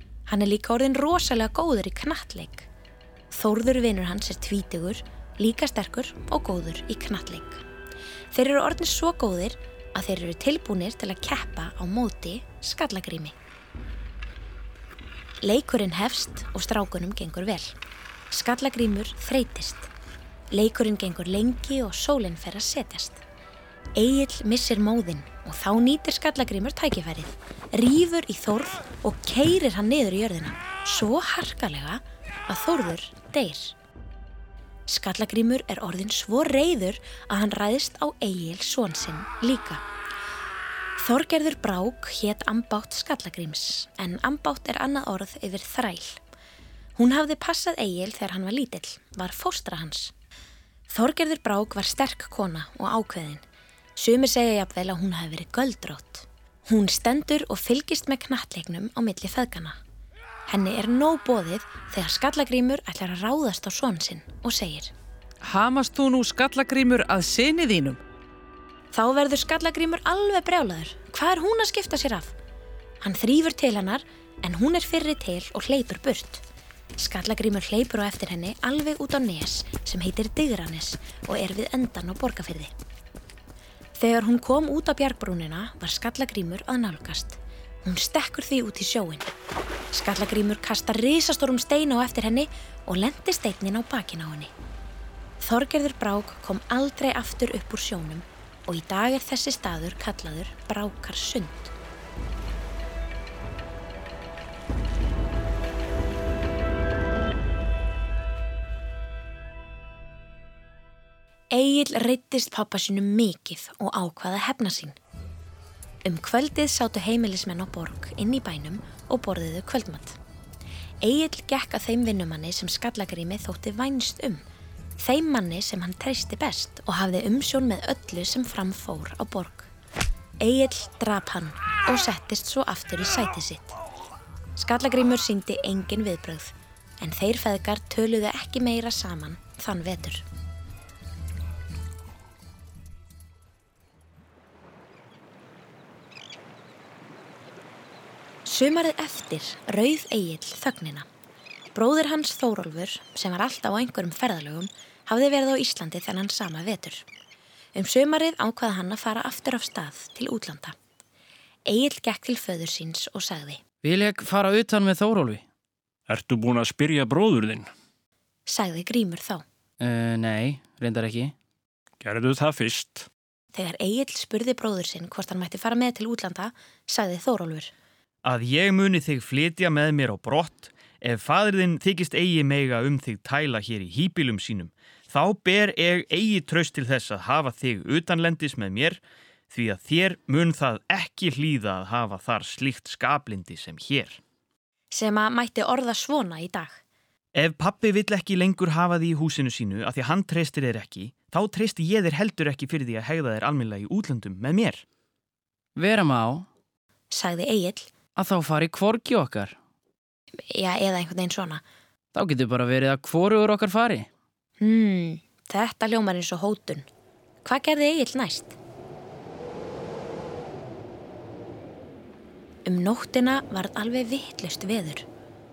Hann er líka orðin rosalega góður í knattleik. Þórður vinnur hans er tvítugur, líka sterkur og góður í knattleik. Þeir eru orðin svo góðir að þeir eru tilbúinir til að keppa á móti skallagrými. Leikurinn hefst og strákunum gengur vel. Skallagrímur þreytist. Leikurinn gengur lengi og sólinn fer að setjast. Egil missir móðinn og þá nýtir skallagrimur tækifærið, rýfur í þórð og keirir hann niður í jörðina, svo harkalega að þórður deyr. Skallagrimur er orðin svo reyður að hann ræðist á Egil svonsinn líka. Þorgerður Brák hétt ambátt skallagrims en ambátt er annað orð yfir þræl. Hún hafði passað Egil þegar hann var lítill, var fóstra hans. Þorgerður Brák var sterk kona og ákveðin. Sumir segja jafnvel að hún hafi verið göldrótt. Hún stendur og fylgist með knattleiknum á milli feðgana. Henni er nóg bóðið þegar skallagrímur ætlar að ráðast á són sinn og segir Hamast þú nú skallagrímur að sinni þínum? Þá verður skallagrímur alveg brjálaður. Hvað er hún að skipta sér af? Hann þrýfur til hennar en hún er fyrri til og hleypur burt. Skallagrímur hleypur á eftir henni alveg út á nes sem heitir Digranis og er við endan á borgarfyrði. Þegar hún kom út á bjargbrúnina var Skallagrímur að nálgast. Hún stekkur því út í sjóin. Skallagrímur kastar risastórum steina á eftir henni og lendi steinin á bakin á henni. Þorgerður Brák kom aldrei aftur upp úr sjónum og í dag er þessi staður kallaður Brákarsund. Egil reyttist pappa sinu mikið og ákvaða hefna sín. Um kvöldið sátu heimilismenn á borg inn í bænum og borðiðu kvöldmatt. Egil gekk að þeim vinnumanni sem skallagrími þótti vænst um, þeim manni sem hann treysti best og hafði umsjón með öllu sem framfór á borg. Egil drap hann og settist svo aftur í sæti sitt. Skallagrímur syngdi engin viðbröð, en þeir feðgar töluðu ekki meira saman þann vetur. Sumarið eftir rauð Egil þögnina. Bróður hans Þórólfur, sem var alltaf á einhverjum ferðalögum, hafði verið á Íslandi þennan sama vetur. Um sumarið ákvaða hann að fara aftur af stað til útlanda. Egil gekk til föður síns og sagði Vil ég fara utan með Þórólfi? Ertu búin að spyrja bróður þinn? Sagði Grímur þá. Uh, nei, reyndar ekki. Gerðu það fyrst. Þegar Egil spurði bróður sinn hvort hann mætti fara með til útlanda, sagði Þórólfur. Að ég muni þig flytja með mér á brott, ef fadriðin þykist eigi meiga um þig tæla hér í hýpilum sínum, þá ber ég eigi tröst til þess að hafa þig utanlendis með mér, því að þér mun það ekki hlýða að hafa þar slíkt skablindi sem hér. Sem að mætti orða svona í dag. Ef pappi vill ekki lengur hafa því í húsinu sínu að því að hann treystir þér ekki, þá treysti ég þér heldur ekki fyrir því að hegða þér almennilega í útlöndum með mér. Vera má Sagði Egil, að þá fari kvorki okkar. já eða einhvern veginn svona. Þá getur bara verið að hvorugur okkar fari. Hmm, þetta ljómar eins og hótun. Hvað gerði Egil næst? Um nóttina varð alveg vittlust veður.